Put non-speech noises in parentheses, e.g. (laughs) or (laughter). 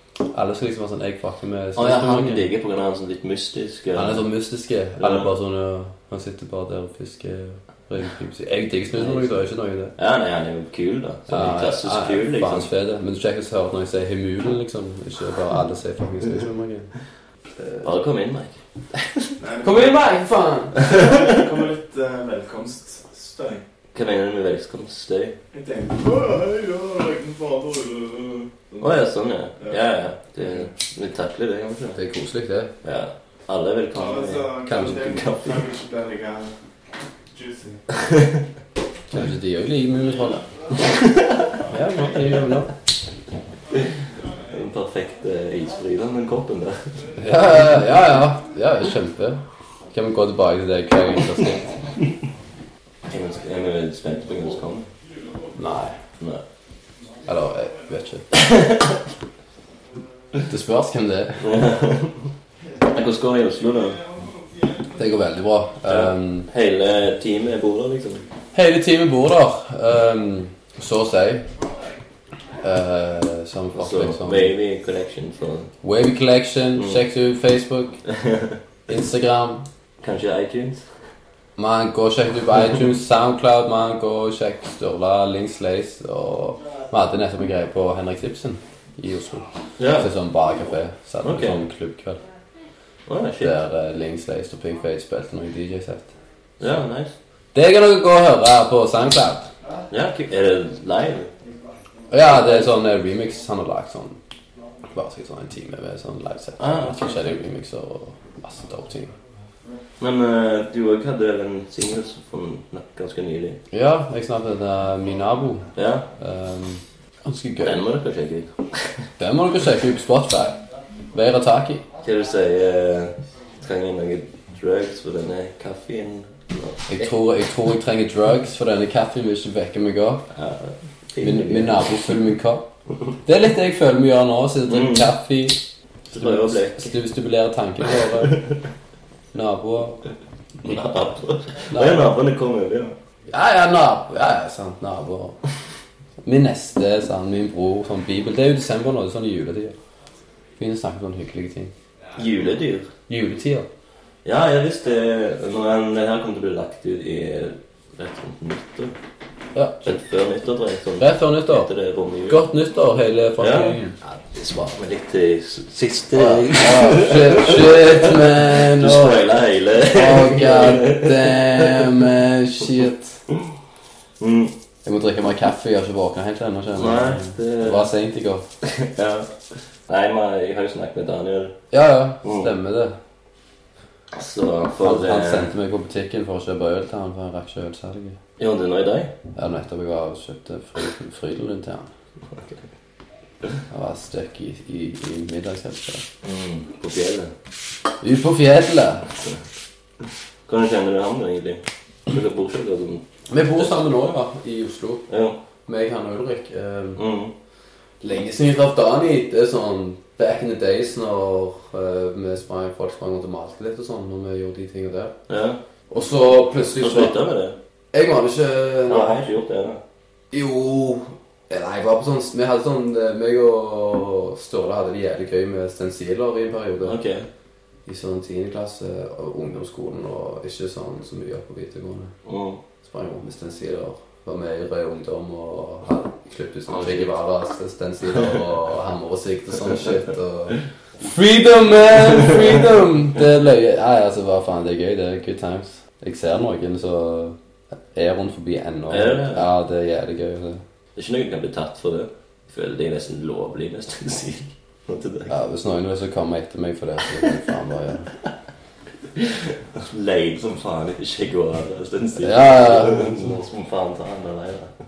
Alle skal liksom være sånn Jeg fucker med Å ja, han snusmumrikken. ligger på grunn av han sånn litt mystisk. eh, Han er sånn mystiske. Alle bare sånn ja, Han sitter bare der og fisker. røyker. Jeg digger snusmumrikken, det er ikke noe i det. Ja, nei, han er jo kul, da. Sånn klassisk kul, Faen liksom. fede. Men du skal ikke høre når jeg sier Hemulen, liksom. Ikke bare alle sier fucking snusmumrikken. Bare kom inn, Mike. Nei, (laughs) det Kom inn, meg, faen! (laughs) det kommer litt eh, velkomststøy. Hva mener du med velkomststøy? Jeg tenker «Å, hei, ja, liten fader. Å ja, sånn, ja. Ja, ja. Det, vi takler det, kan vi ikke? Det er koselig, det. Ja. Alle er Ja, velkomne. altså, Kanskje kanskje det kaffe. kan ikke bli like juicy. Kanskje de òg liker Mummitrollet. (laughs) Ja, nå, det gjør vi nå. Den perfekte isbryteren, den koppen der. Ja, ja, ja. ja. ja kjempe. Kan vi gå tilbake til det hver gang det skjer? Jeg er- jeg er veldig spent på hva som kommer. Nei. Nei. Eller, jeg vet ikke. Det spørs hvem det er. Men Hvordan går det i Oslo, da? Det går veldig bra. Um, Hele teamet bor der, liksom? hele teamet bor der, um, så å si. Uh, Samme Og fart, så liksom. Altså, Wavy Connection for Wavy Collection, Mm. sjekk det ut. Facebook, Instagram. kanskje iTunes? Man går og sjekker ut på iTunes, Soundcloud, man går og sjekker Sturla, Links Lace og Vi hadde nettopp en greie på Henrik Ibsen i Oslo. Til sånn barkafé. Satt på Ok. sånn klubbkveld Å, ja, shit. der eh, Links Lace og Pink Face spilte noen DJ-sett. Ja, nice. Det kan dere gå og høre på Soundcloud. Ja, ku- er det live? Og ja, det er sånn eh, remix han har lagd sånn bare sikkert sånn en time med sånn livesett. Ah, ok. Forskjellige remixer og masse dope ting. Men eh, du òg hadde vel en singel som kom nok ganske nylig? Ja, jeg snakket med eh, min nabo. Ja, Um, ganske gøy. den må dere sjekke ut. Den må dere sjekke ut på Spotify. Veira Taki. Hva er det du sier? eh, Trenger noe drugs for denne kaffen? Jeg tror, jeg tror jeg trenger drugs, for denne kaffen vil ikke vekke meg opp. Ja, Min, min nabo fyller min kopp. Det er litt det jeg føler vi gjør nå. Sitter og drikker Mm. kaffe. Så prøver å bli- stu- Stimulerer tankene (laughs) våre. Naboer. Naboer. Nei. Nei, naboene kommer over, ja. Ja, ja, nabo. Ja, ja, sant. Naboer. Min neste, sant. Min bror. Sånn bibel. Det er jo desember nå. Det er sånn i juletida. Begynner å snakke om sånne hyggelige ting. Juledyr. Juletida. Ja, jeg visste det. Når den det her kom til å bli lagt ut i rett rundt nyttår. Ja. Rett før nyttår, tror jeg. Sånn, Rett før nyttår. Etter det rommet jul. Godt nyttår, hele folkegjengen. Ja, det svarer meg litt til s- siste. Oh, shit, shit, man. Du Oh, spoiler hele. oh god damn, man, shit. Mm, Jeg må drikke mer kaffe. Jeg har ikke våkna helt ennå. kjenner jeg. nei, Det det var seint i går. ja. Nei, men jeg har jo snakket med Daniel, Ja, ja. Mm. Stemmer det. så Han, for han eh, sendte meg på butikken for å kjøpe øl til han, for han rakk ikke ølsalget. Gjorde du noe i dag? Ja, nettopp jeg var og kjøpte Fry- Frydenlund til han. Han var stuck i, i, i middagshelsa. Mm, på fjellet. Ut på fjellet! Hvordan kjenner du ham, egentlig? Dere bor ikke akkurat sånn Vi bor sammen nå, ja. I Oslo. Ja. Meg, han og Ulrik. Um, Mm. Lenge siden jeg traff Dani. Det er sånn back in the days når eh, vi sprang, folk sprang rundt og malte litt og sånn. Når vi gjorde de tingene der. Ja. Og så plutselig Så så slutta med det? Jeg var det ikke Nei, jeg har ikke gjort det. da. Jo Ja, Nei, jeg var på sånn Vi hadde sånn eh, meg og Ståle hadde det jævlig gøy med stensiler i en periode. Ok. I sånn 10. klasse og ungdomsskolen og ikke sånn så mye opp på videregående. Mm. Sprang rundt med stensiler. Var med i Rød Ungdom og hadde klippet ut sånne Viggy Vara-stensiler og hammer og sikt og sånn shit. Og freedom, man! Freedom! Det er løye. Nei, altså, hva faen, det er gøy. Det er good times. Jeg ser noen som er rundt forbi ennå. Er det? Ja, det er jævlig gøy. altså. Det. Det er ikke noe jeg kan bli tatt for det. Jeg føler det er nesten lovlig, nesten. siden. Til det. Ja, hvis noen vil så komme etter meg for det, så kan jeg faen bare gjøre det. Leid som faen ikke jeg går av det. Den siden. Ja, ja, ja. Nå skal man faen ta han alene.